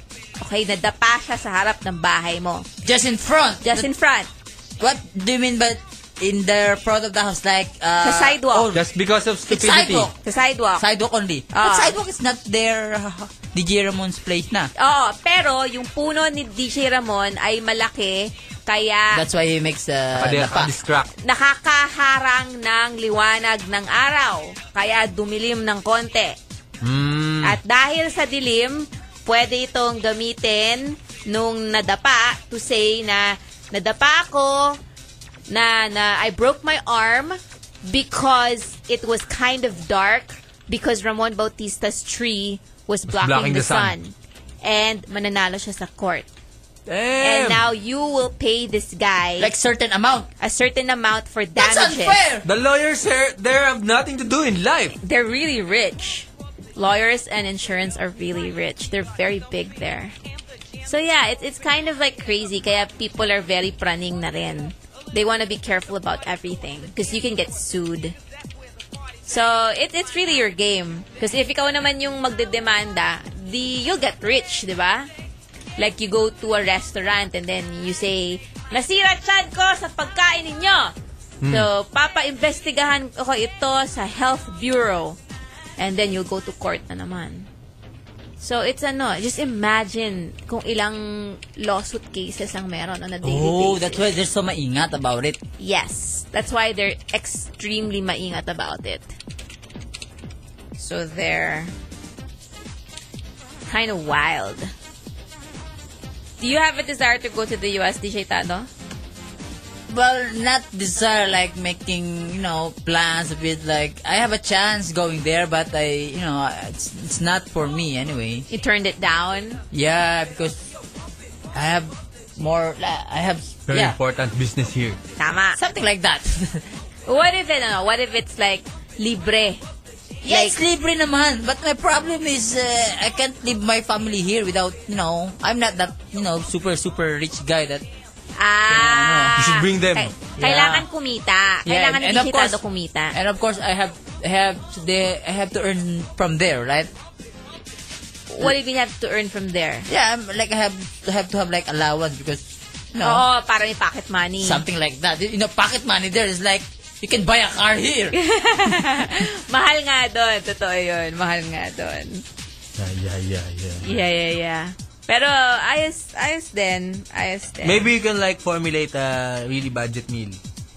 Okay, nadapa siya sa harap ng bahay mo. Just in front. Just in front. What do you mean by in the front of the house? Like, uh, Sa sidewalk. Just because of It's stupidity. sidewalk. Sa sidewalk. Sidewalk only. Ah. But sidewalk is not their uh, DJ Ramon's place na. Oo, pero yung puno ni DJ Ramon ay malaki, kaya That's why he makes uh, Kade- napa. distract. nakakaharang ng liwanag ng araw, kaya dumilim ng konti. Mm. At dahil sa dilim, pwede itong gamitin nung nadapa to say na nadapa ako na, na I broke my arm because it was kind of dark because Ramon Bautista's tree was blocking blocking, the, the sun. sun. And mananalo siya sa court. Damn. And now you will pay this guy like certain amount, a certain amount for That's damages. unfair. The lawyers here, there have nothing to do in life. They're really rich. Lawyers and insurance are really rich. They're very big there. So yeah, it's it's kind of like crazy. Kaya people are very praning na rin. They want to be careful about everything because you can get sued. So it, it's really your game. Because if ikaw naman yung magdedemanda, the you'll get rich, di ba? Like you go to a restaurant and then you say, nasira tiyan ko sa pagkain ninyo. Hmm. So, papaimbestigahan ko ito sa Health Bureau. And then you'll go to court na naman. So, it's ano, just imagine kung ilang lawsuit cases ang meron on a daily Oh, basis. that's why they're so maingat about it. Yes. That's why they're extremely maingat about it. So they're kind of wild. Do you have a desire to go to the US, DJ Tano? Well, not desire like making you know plans a bit. Like I have a chance going there, but I you know it's it's not for me anyway. You turned it down? Yeah, because I have more. I have Very yeah, important business here. Tama. Something like that. what if it, ano, what if it's like libre? Yeah, it's libre naman. But my problem is, uh, I can't leave my family here without, you know, I'm not that, you know, super, super rich guy that... Ah. You should bring them. Kay- Yeah. Kailangan kumita. Yeah, Kailangan and- yeah, and of digitado course- eh, kumita. And of course, I have, I have, they, I have to earn from there, right? What if you have to earn from there? Yeah, I'm, like I have, I have to have like allowance because, you know, Oo, para may pocket money. something like that. You know, pocket money there is like, you can buy a car here. Mahal nga doon. Totoo yun. Mahal nga doon. yeah, yeah, yeah. Yeah, yeah, yeah. Pero ayos, ayos din. Ayos din. Maybe you can like formulate a really budget meal.